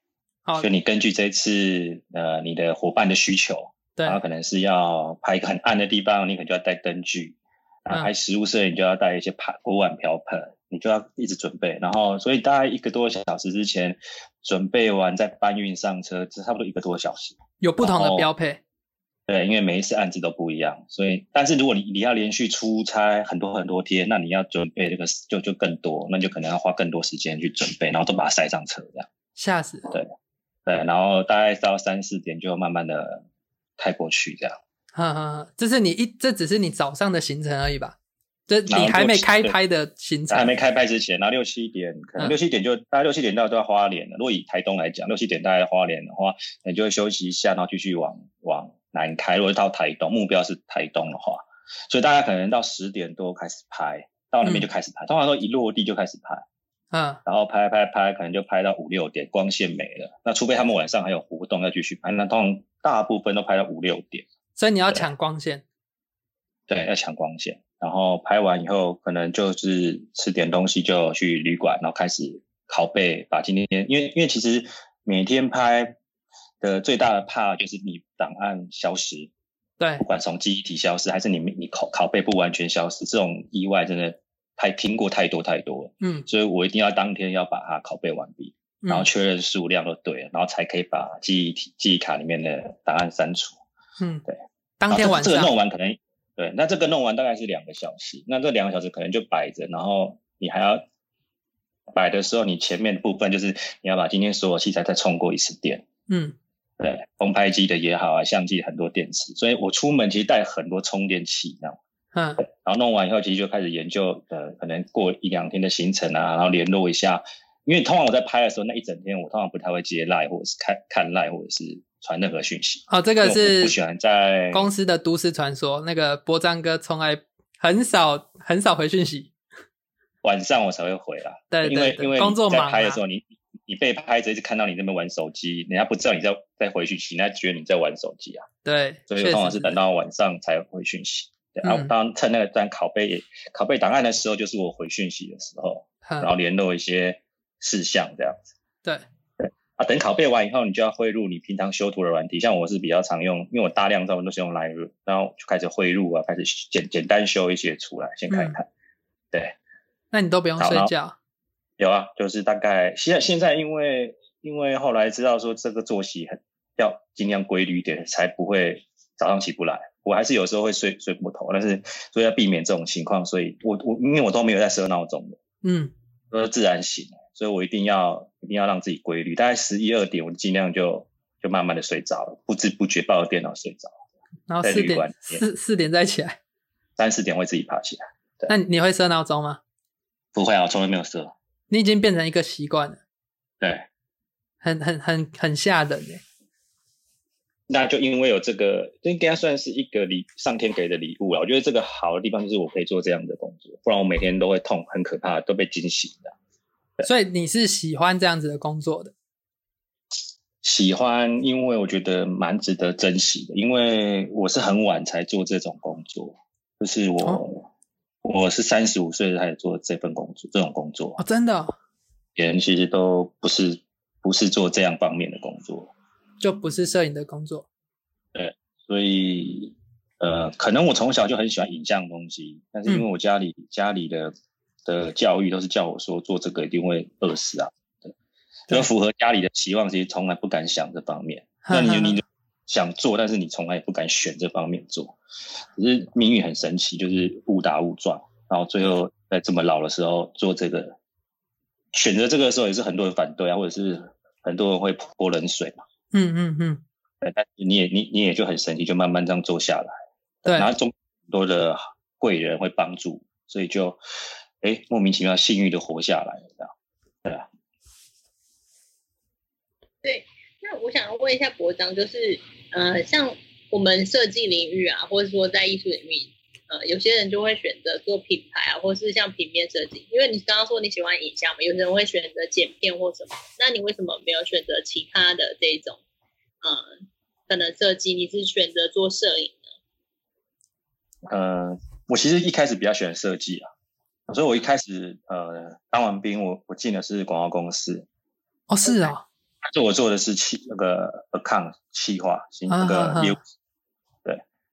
好所以，你根据这次呃你的伙伴的需求，对然啊后可能是要拍一个很暗的地方，你可能就要带灯具；啊，嗯拍实物摄影就要带一些盘、锅碗瓢盆，你就要一直准备。然后，所以大概一个多小时之前准备完，再搬运上车，这差不多一个多小时。有不同的标配，对，因为每一次案子都不一样，所以但是如果你你要连续出差很多很多天，那你要准备这个就就更多，那你就可能要花更多时间去准备，然后都把它塞上车这样。吓死！对，然后大概到三四点就慢慢的开过去这样。哈哈，这是你一这只是你早上的行程而已吧？这你然后还没就开啊对拍的行程，啊还没开拍之前，然后六七点，可能嗯六七点就大概六七点到都要花莲了。如果以台东来讲，六七点大概花莲的话，你就会休息一下，然后继续往往南开。如果是到台东，目标是台东的话，所以大概可能到十点多开始拍，到那边就开始拍，通常都一落地就开始拍，嗯然后拍拍拍，可能就拍到五六点，光线没了。那除非他们晚上还有活动要继续拍，那通常大部分都拍到五六点。所以你要抢光线，对，要抢光线。然后拍完以后，可能就是吃点东西就去旅馆，然后开始拷贝，把今天因为因为其实每天拍的最大的怕就是你档案消失，对不，管从记忆体消失，还是你你拷拷贝不完全消失，这种意外真的太听过太多太多了。嗯，所以我一定要当天要把它拷贝完毕，然后嗯确认数量都对了，然后才可以把记忆体记忆卡里面的档案删除。嗯对，当天晚啊这个上弄完可能对，那这个弄完大概是两个小时，那这两个小时可能就摆着，然后你还要摆的时候，你前面的部分就是你要把今天所有器材再充过一次电，嗯对，空拍机的也好啊，相机很多电池，所以我出门其实带很多充电器这样。嗯然后弄完以后，其实就开始研究，呃，可能过一两天的行程啊，然后联络一下。因为通常我在拍的时候，那一整天我通常不太会接赖，或者是看看赖，或者是传任何讯息。哦，这因个为我不喜是欢在公司的都市传说，那个波张哥从来很少很少回讯息，晚上我才会回啦。对因对为对因为工作你在忙啊拍的啦时候，你你被拍着一直看到你那边玩手机，人家不知道你在在回讯息，人家觉得你在玩手机啊。对，所以确通常实是等到晚上才回讯息。对啊，嗯当然趁那个段拷贝拷贝档案的时候，就是我回讯息的时候，嗯然后联络一些事项这样子。对，啊，等拷贝完以后，你就要汇入你平常修图的软体，像我是比较常用，因为我大量照片都是用 Lightroom，然后就开始汇入啊，开始简简单修一些出来，先看一看。对，那你都不用好睡然后觉，有啊，就是大概现在现在因为因为后来知道说这个作息很要尽量规律一点，才不会早上起不来。我还是有时候会睡睡过头，但是所以要避免这种情况，所以我我因为我都没有在设闹钟的，嗯都是自然醒，所以我一定要一定要让自己规律，大概十一二点我尽量就就慢慢的睡着了，不知不觉抱着电脑睡着，然后在四旅馆点里四面四点再起来，三四点会自己爬起来。那你会设闹钟吗？不会啊，我从来没有设。你已经变成一个习惯了，对，很很很很吓人哎，那就因为有这个，这应该算是一个礼上天给的礼物了。啊我觉得这个好的地方就是我可以做这样的工作，不然我每天都会痛，很可怕，都被惊醒的。所以你是喜欢这样子的工作的，喜欢，因为我觉得蛮值得珍惜的，因为我是很晚才做这种工作，就是我、我是三十五岁才做这份工作，这种工作哦，，真的哦、别人其实都不是不是做这样方面的工作。就不是摄影的工作，所以呃，可能我从小就很喜欢影像东西，但是因为我家里、家里的的教育都是叫我说做这个一定会饿死啊，对，对要符合家里的期望，其实从来不敢想这方面。那嗯你就你就想做，但是你从来也不敢选这方面做，可是命运很神奇，就是误打误撞，然后最后在这么老的时候做这个，选择这个的时候也是很多人反对啊，或者是很多人会泼冷水嘛。嗯嗯嗯，对，但是你也你你也就很神奇，就慢慢这样做下来，对然后中很多的贵人会帮助，所以就哎莫名其妙幸运的活下来了这样。那我想要问一下博章，就是呃，像我们设计领域啊，或者说在艺术领域，呃，有些人就会选择做品牌啊，或是像平面设计，因为你刚刚说你喜欢影像嘛，有些人会选择剪片或什么，那你为什么没有选择其他的这种，呃，可能设计？你是选择做摄影？呃，我其实一开始比较喜欢设计啊，所以我一开始呃当完兵，我我进的是广告公司，哦是哦，但是我做的是企那个 account 企划，行啊那啊啊个业务，对。